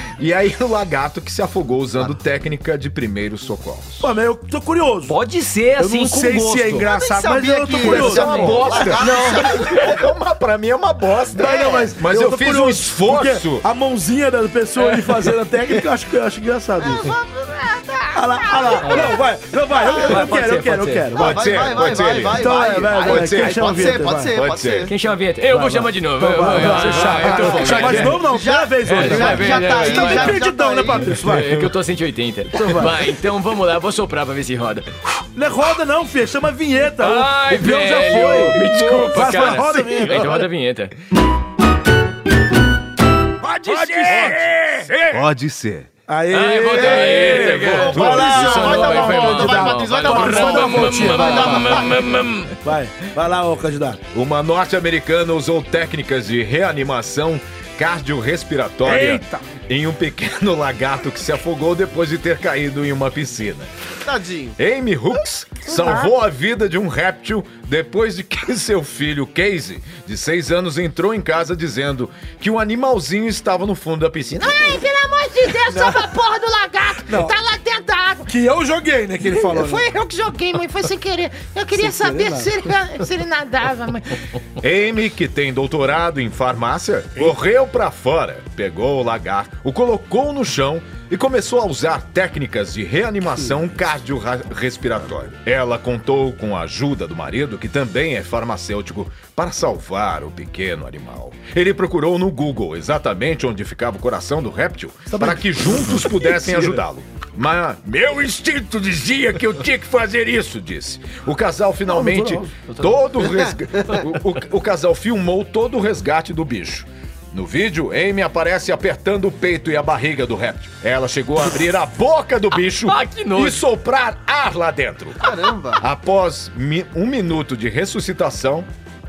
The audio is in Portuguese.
E aí o lagarto que se afogou usando técnica de primeiros socorros. Pô, mas eu tô curioso. Pode ser eu assim, não com sei gosto. se é engraçado, Eu nem mas eu sabia tô que curioso. isso é uma Não, bosta. Não, é uma, pra mim é uma bosta. não, mas, Mas eu tô fiz um curioso, esforço. porque A mãozinha da pessoa ali fazendo a técnica, eu acho, que- eu acho engraçado isso. Olha lá, olha lá. Não, vai, não, vai. Eu, eu Vai, pode quero, ser, eu quero, pode eu ser. quero. Pode Vai, ser, pode vai, vai, ser. vai, Então, vai, vai, vai, vai. Pode ser, Quem chama o Pode ser, Vitor, pode vai. ser, Pode pode ser. ser. Quem chama a vinheta? Eu vou chamar de novo. Então eu vai, vou- vai, ah, você chama. eu tô folgado. Chama de novo, não. Primeira vez, já, hoje. já, já tá aí, Tá já, meio perdidão, já tá né, aí. Patrícia? Vai. É que eu tô 180. vai. vai. então vamos lá, vou soprar pra ver se roda. Não é roda, não, filho. Chama a vinheta. O- Ai, o peão já velho, foi. Me desculpa, Faz- cara. faz- roda a vinheta. Então roda a vinheta. Pode ser. Pode ser. Aê, Ai, volta a vinheta, cara. Vai lá, Isso, vai não, dar aí uma foi volta, mal. vai, Patrícia, vai dar uma Porra, volta. mam, Vai dar uma mam, mam, mam, mam. Vai, vai lá, ô candidato. Uma norte-americana usou técnicas de reanimação cardiorrespiratória Eita! em um pequeno lagarto que se afogou depois de ter caído em uma piscina. Tadinho. Amy Hooks salvou a vida de um réptil depois de que seu filho Casey, de 6 anos, entrou em casa dizendo que um animalzinho estava no fundo da piscina. Ai, pelo amor de Deus, salva a porra do lagarto! Tá lá dentro da água! Que eu joguei, né? Que ele falou. né? Foi eu que joguei, mãe, foi sem querer. Eu queria saber se ele, se ele nadava, mãe. É. Amy, que tem doutorado em farmácia, correu pra fora, pegou o lagarto, o colocou no chão e começou a usar técnicas de reanimação cardiorrespiratória. Ela contou com a ajuda do marido, que também é farmacêutico, para salvar o pequeno animal. Ele procurou no Google exatamente onde ficava o coração do réptil para que juntos pudessem ajudá-lo. Mas meu instinto dizia que eu tinha que fazer isso, disse. O casal finalmente todo o resga- o, o- o casal filmou todo o resgate do bicho. No vídeo, Amy aparece apertando o peito e a barriga do réptil. Ela chegou a abrir a boca do bicho Ah, que nojo. e soprar ar lá dentro. Caramba. Após mi- um minuto de ressuscitação,